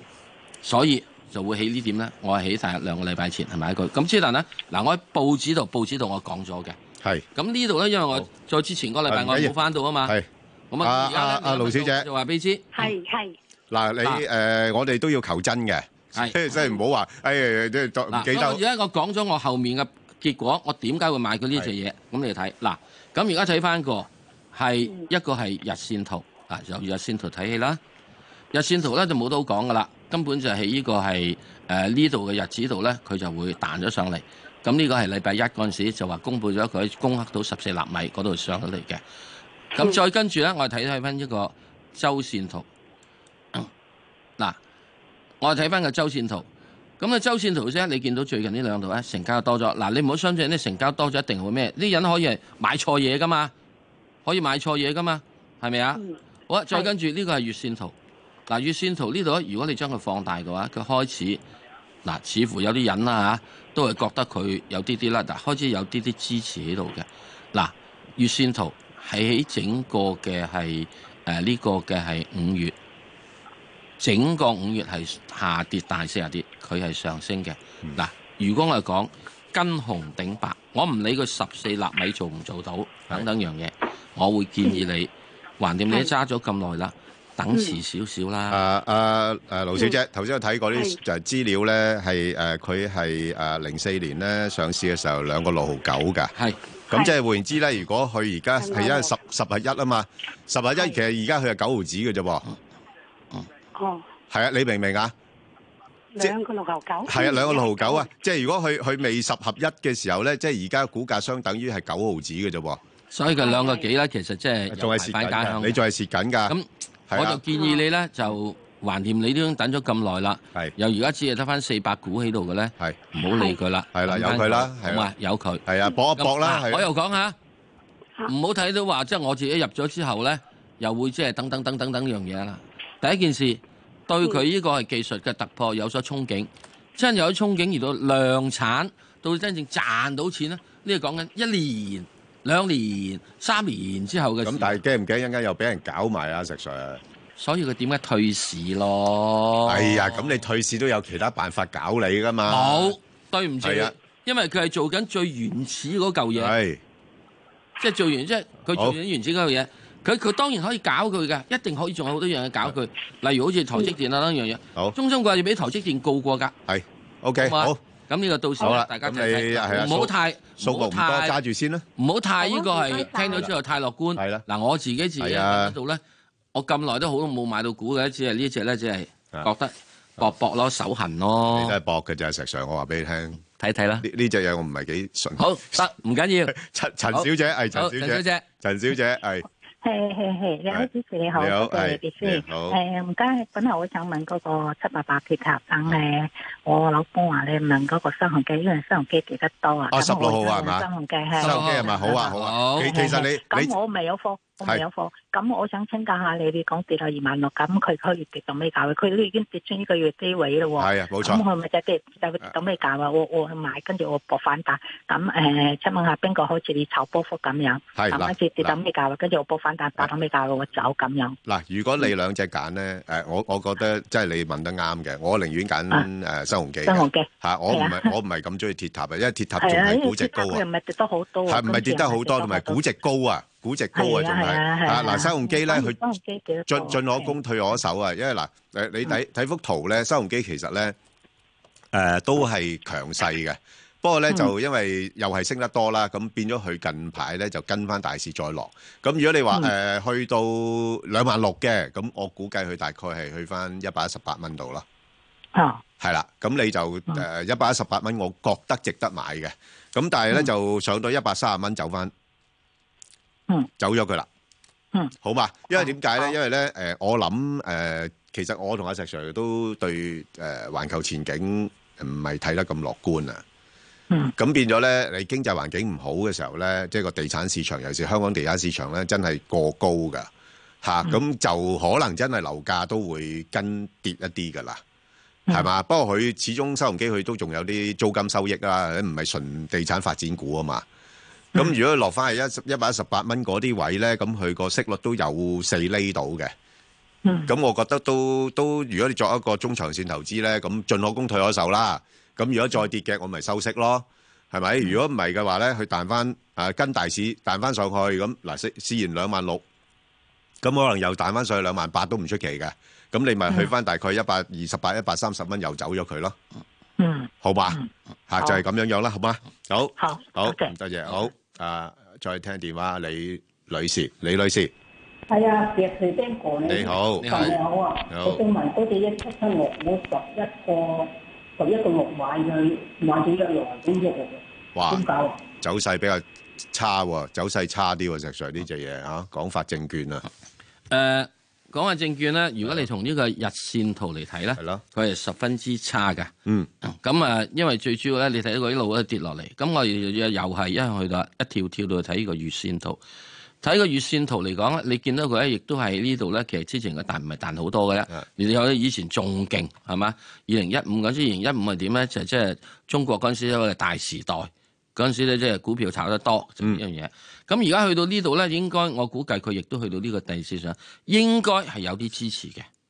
所以就會起呢點呢。我係起大約兩個禮拜前係咪一句？咁之但呢，嗱，我喺報紙度報紙度我講咗嘅。係咁呢度呢，因為我好再之前個禮拜唔我緊要冇翻到啊嘛。係咁啊而家呢啊啊你盧小姐就話俾你知，係係嗱，你嗱誒我哋都要求真嘅。係即係即係唔好話，哎呀，即係作唔嗱，記咁我而得。家我講咗我後面嘅結果，我點解會買佢呢隻嘢？咁你睇嗱，咁而家睇翻個係一個係日線圖啊，由日線圖睇起啦。日線圖咧就冇得好講噶啦，根本就係呢個係誒呢度嘅日子度咧，佢就會彈咗上嚟。咁呢個係禮拜一嗰陣時就話公佈咗佢攻克到十四納米嗰度上咗嚟嘅。咁再跟住咧，我哋睇睇翻一個周線圖。嗱，我哋睇翻個周線圖。咁啊，周線圖啫，你見到最近呢兩度咧，啊成交多咗。嗱，你唔好相信呢成交多咗一定會咩？啲人可以係買錯嘢噶嘛，可以買錯嘢噶嘛，係咪啊？好啊，再跟住呢個係月線圖。嗱，月線圖呢度咧，如果你將佢放大嘅話，佢開始嗱，似乎有啲人啦嚇，都係覺得佢有啲啲啦，嗱，開始有啲啲支持喺度嘅。嗱，月線圖係喺整個嘅係誒呢個嘅係五月。整個五月係下跌大四十跌，佢係上升嘅。嗱、如果我係講跟紅頂白，我唔理佢十四納米做唔做到等等樣嘢，我會建議你，橫掂你都揸咗咁耐啦，等遲少少啦。啊啊啊！盧小姐，頭先我睇過啲係就係資料咧，係誒佢係誒零四年咧上市嘅時候兩個六毫九㗎。係咁即係換言之咧，如果佢而家係因為十十合一啊嘛，十合一其實而家佢係九毫子嘅啫喎。哦，係啊，你明唔明啊？ 即兩個六毫九，係啊，兩個六毫九啊，即係如果佢佢未十合一嘅時候咧，即係而家股價相等於係九毫子嘅啫喎，所以佢兩個幾咧，其實即係啊仲係有蝕排緊返家鄉㗎，嘅你仲係蝕緊㗎。咁係啊我就建議你咧，就橫掂你都等咗咁耐啦，係又而家只係得翻四百股喺度嘅咧，係唔好理佢啦，係啦等由返佢啦好係嘛啦，由佢。係啊，搏一搏啦，咁嗱我係啊又講下，唔好睇到話即係我自己入咗之後咧，又會即係等等等等等樣嘢啦。第一件事對佢呢個係技術嘅突破有所憧憬，真係有咗憧憬而到量產，到真正賺到錢咧，呢個講緊一年、兩年、三年之後嘅事。咁但係驚唔驚一陣間又俾人搞埋啊？石 Sir，所以佢點解退市咯？哎呀，咁你退市都有其他辦法搞你㗎嘛？冇對唔住係啊，因為佢係做緊最原始嗰嚿嘢。係即係做完即係佢好做完原始嗰樣嘢，佢佢當然可以搞佢㗎，一定可以仲有好多樣嘢搞佢，例如好似台積電啊等樣嘢。好中心國要俾台積電告過㗎，係 OK 嘛好，咁呢個到時好啦大家咁睇睇你係啊唔好太數唔目好唔多揸太住先啦。唔好太呢個好係唔該晒聽到之後太樂觀。係啦嗱我自己自己係啊喺度咧，我咁耐都好冇買到股嘅，只係呢只咧，只係啊覺得搏搏咯，手痕你咯都，係搏嘅咋，石 Sir，我話俾你聽，呢睇睇啦。呢只嘢我唔係幾信。好得唔緊要，陳陳小姐 係陳好小陳小姐，姐，陳小姐係係係係，兩位主持你好，你好多謝你哋係先。你好誒，唔該，本來我想問嗰個七八八鐵塔，等誒，我老公話你問嗰個新鴻基，因為新鴻基幾得多啊？哦咁我16號啊想係問嘛新鴻基係。收機係咪？好啊好好啊，其其實你你咁我未有貨，我未有貨。咁我想請教下你，你講跌到二萬六，咁佢可以跌到咩價位？佢都已經跌穿呢個月低位咯喎。係啊，咁冇錯。啊佢咪就跌就跌到咩價位？我我去買，跟住我搏反彈。咁誒，請問下邊個好似你炒波幅咁樣？係咁嗱一次跌到嗱咩價位？跟住我搏反彈，打到咩價位我走咁樣。嗱，如果你兩隻揀咧，誒我我覺得即係你問得啱嘅，我寧願揀誒新鴻基真好嘅嘅，嚇，我唔係係我唔係咁中意鐵塔嘅，因為鐵塔仲係啊，係因為估值高跌得啊佢。唔係跌得好多啊，係唔係跌得好多，同埋估值高啊，估值高啊，仲係啊嗱，新鴻基咧，佢進進我攻退我守啊，因為嗱誒，你睇睇幅圖咧，新鴻基其實咧誒都係強勢嘅，不過咧就因為又係升得多啦，咁變咗佢近排咧就跟翻大市再落。咁如果你話誒去到兩萬六嘅，咁我估計佢大概係去翻一百一十八蚊度啦。啊，係啦，咁你就誒一百一十八蚊，我覺得值得買嘅。咁但係咧就上到一百三十蚊走翻，嗯，走咗佢啦，嗯，好嘛？因為點解咧？好因為咧誒，我諗誒，其實我同阿石 Sir 都對誒環球前景唔係睇得咁樂觀啊。嗯，咁變咗咧，你經濟環境唔好嘅時候咧，即係個地產市場，尤其是香港地產市場咧，真係過高噶嚇，咁、就可能真係樓價都會跟跌一啲噶啦。係嘛？不過佢始終收容機，佢都仲有啲租金收益啦，唔係純地產發展股啊嘛。咁如果落翻係一一百一十八蚊嗰啲位咧，咁佢個息率都有四厘到嘅。嗯咁我覺得都都，如果你作一個中長線投資咧，咁進可攻退可守啦。咁如果再跌嘅，我咪收息咯，係咪？如果唔係嘅話咧，佢彈翻啊跟大市彈翻上去咁嗱，雖雖然兩萬六，咁可能又彈翻上去兩萬八都唔出奇嘅。咁咁你咪去翻大概一百二十八、一百三十蚊又走咗佢咯，嗯，好嘛？吓就係咁樣樣啦，好嘛？好，好好，多謝唔多謝，好啊，再聽電話，李女士，李女士，係啊，石瑞冰哥你好你好你好啊，你好我想問嗰隻一七七六，我十一個十一個六買嘅，買咗一耐咁喐嘅，哇點，搞啊？走勢比較差喎，走勢差啲喎，石 Sir 呢只嘢吓，廣發證券啊，誒講下證券咧，如果你從呢個日線圖嚟睇咧，佢係十分之差嘅。嗯，咁啊，因為最主要咧，你睇到佢一路都跌落嚟，咁我哋又係一向去到一跳跳到去睇個月線圖。睇個月線圖嚟講咧，你見到佢咧，亦都係呢度咧。其實之前嘅彈唔係彈好多嘅咧，你有以前仲勁係嘛？二零一五嗰陣時，二零一五係點咧？就即、係中國嗰陣時一個大時代，嗰陣時咧即係股票炒得多就呢樣嘢。咁而家去到呢度咧，應該我估計佢亦都去到呢個地市上，應該係有啲支持嘅。